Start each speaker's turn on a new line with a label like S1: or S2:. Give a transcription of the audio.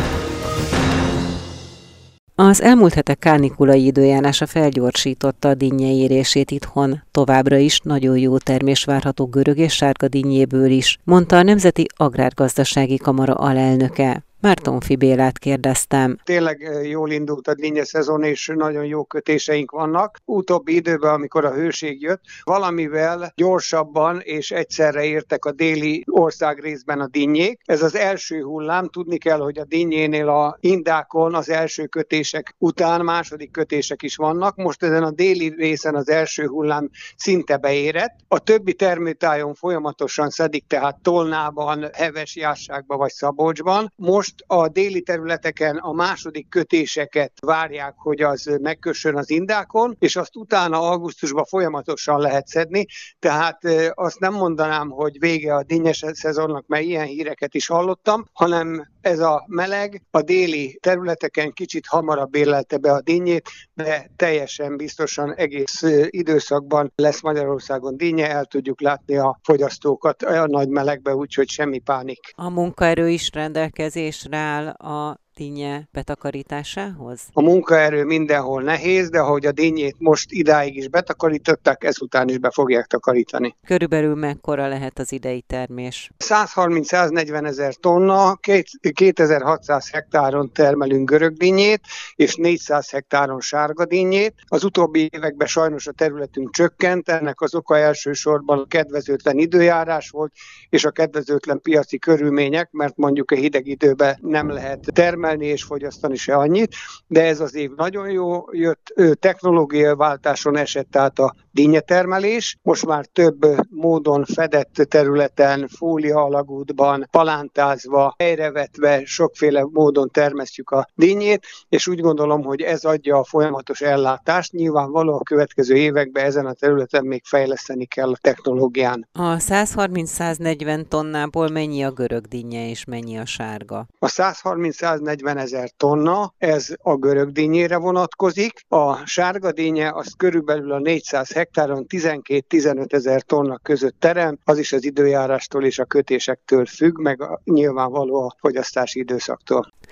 S1: Az elmúlt hetek kánikulai időjárása felgyorsította a dinnye érését itthon. Továbbra is nagyon jó termés várható görög és sárga dinnyéből is, mondta a Nemzeti Agrárgazdasági Kamara alelnöke. Márton Fibélát kérdeztem.
S2: Tényleg jól indult a dinnye szezon, és nagyon jó kötéseink vannak. Utóbbi időben, amikor a hőség jött, valamivel gyorsabban és egyszerre értek a déli ország részben a dinnyék. Ez az első hullám. Tudni kell, hogy a dinnyénél a indákon az első kötések után második kötések is vannak. Most ezen a déli részen az első hullám szinte beérett. A többi termőtájon folyamatosan szedik, tehát Tolnában, Heves Jásságban vagy Szabolcsban. Most a déli területeken a második kötéseket várják, hogy az megkössön az indákon, és azt utána augusztusban folyamatosan lehet szedni, tehát azt nem mondanám, hogy vége a dinnyes szezonnak, mert ilyen híreket is hallottam, hanem ez a meleg a déli területeken kicsit hamarabb érlelte be a dinnyét, de teljesen biztosan egész időszakban lesz Magyarországon dinnye, el tudjuk látni a fogyasztókat a nagy melegbe, úgyhogy semmi pánik.
S1: A munkaerő is rendelkezésre áll a dinnye betakarításához?
S2: A munkaerő mindenhol nehéz, de ahogy a dinnyét most idáig is betakarították, ezután is be fogják takarítani.
S1: Körülbelül mekkora lehet az idei termés?
S2: 130-140 ezer tonna, 2600 hektáron termelünk görög dinnyét, és 400 hektáron sárga dinnyét. Az utóbbi években sajnos a területünk csökkent, ennek az oka elsősorban a kedvezőtlen időjárás volt, és a kedvezőtlen piaci körülmények, mert mondjuk a hideg időben nem lehet termelni, termelni és fogyasztani se annyit, de ez az év nagyon jó jött, technológiai váltáson esett át a dinnyetermelés. Most már több módon fedett területen, fólia alagútban, palántázva, helyrevetve, sokféle módon termesztjük a dinnyét, és úgy gondolom, hogy ez adja a folyamatos ellátást. Nyilvánvaló a következő években ezen a területen még fejleszteni kell a technológián.
S1: A 130-140 tonnából mennyi a görög dinnye és mennyi a sárga?
S2: A 130-140 ezer tonna, ez a görög dinnyére vonatkozik. A sárga dinnye az körülbelül a 400 hektáron 12-15 ezer tonna között terem, az is az időjárástól és a kötésektől függ, meg a, nyilvánvaló a fogyasztási időszaktól.